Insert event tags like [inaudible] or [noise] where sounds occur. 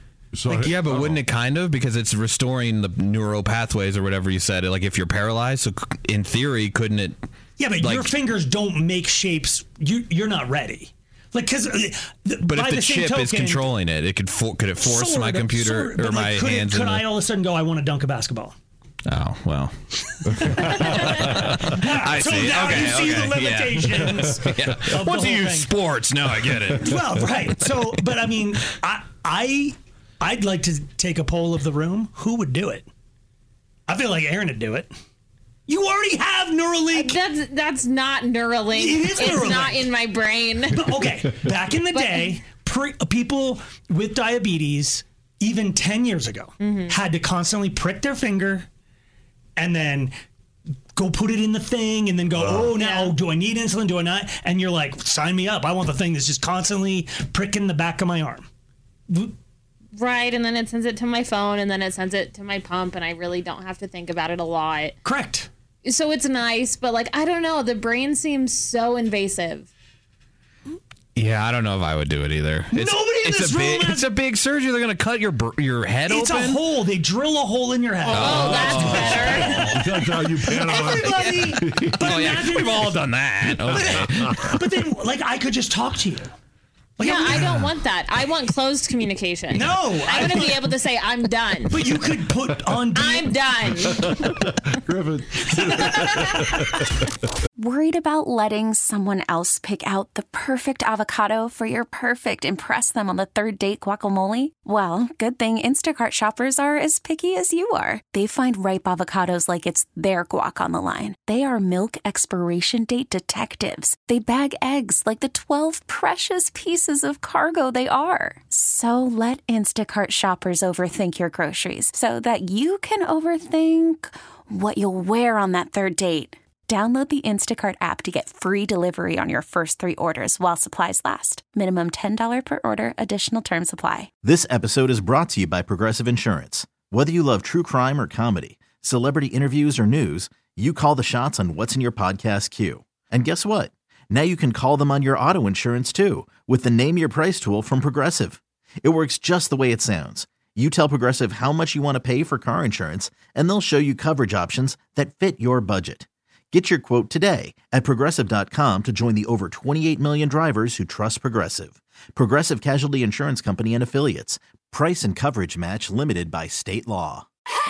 Like, yeah, but wouldn't it kind of because it's restoring the neural pathways or whatever you said? Like if you're paralyzed, so c- in theory, couldn't it? Yeah, but your like, fingers don't make shapes. You you're not ready. Like uh, because, but if the, chip is controlling it, it could for, could it force my computer or my hands? Could in the- I all of a sudden go? I want to dunk a basketball. Oh [laughs] well. I So see. now okay, you see the okay, [laughs] yeah. limitations yeah. of Once the you whole use thing. sports, now I get [laughs] it. well, right. So, but I mean, I, I, I'd like to take a poll of the room. Who would do it? I feel like Aaron would do it. You already have Neuralink. That's that's not Neuralink. It is it's Neuralink. not in my brain. But, okay, back in the day, pre- people with diabetes, even 10 years ago, had to constantly prick their finger and then go put it in the thing and then go, oh, now do I need insulin? Do I not? And you're like, sign me up. I want the thing that's just constantly pricking the back of my arm. Right, and then it sends it to my phone, and then it sends it to my pump, and I really don't have to think about it a lot. Correct. So it's nice, but like I don't know, the brain seems so invasive. Yeah, I don't know if I would do it either. It's, Nobody in it's this a big, room has- It's a big surgery. They're gonna cut your br- your head it's open. a hole. They drill a hole in your head. Oh, [laughs] that's better. That's how you Everybody. But oh, yeah, imagine- we've all done that. [laughs] Okay. but then, like, I could just talk to you. Like, yeah, I'm- I don't want that. I want closed communication. No, I I want to want- be able to say I'm done. [laughs] But you could [laughs] put on. I'm done. Griffin. Worried about letting someone else pick out the perfect avocado for your perfect impress them on the third date guacamole? Well, good thing Instacart shoppers are as picky as you are. They find ripe avocados like it's their guac on the line. They are milk expiration date detectives. They bag eggs like the 12 precious pieces of cargo they are. So let Instacart shoppers overthink your groceries so that you can overthink what you'll wear on that third date. Download the Instacart app to get free delivery on your first three orders while supplies last. Minimum $10 per order, additional term supply. This episode is brought to you by Progressive Insurance. Whether you love true crime or comedy, celebrity interviews or news, you call the shots on what's in your podcast queue. And guess what? Now you can call them on your auto insurance too with the Name Your Price tool from Progressive. It works just the way it sounds. You tell Progressive how much you want to pay for car insurance, and they'll show you coverage options that fit your budget. Get your quote today at progressive.com to join the over 28 million drivers who trust Progressive. Progressive Casualty Insurance Company and Affiliates. Price and coverage match limited by state law.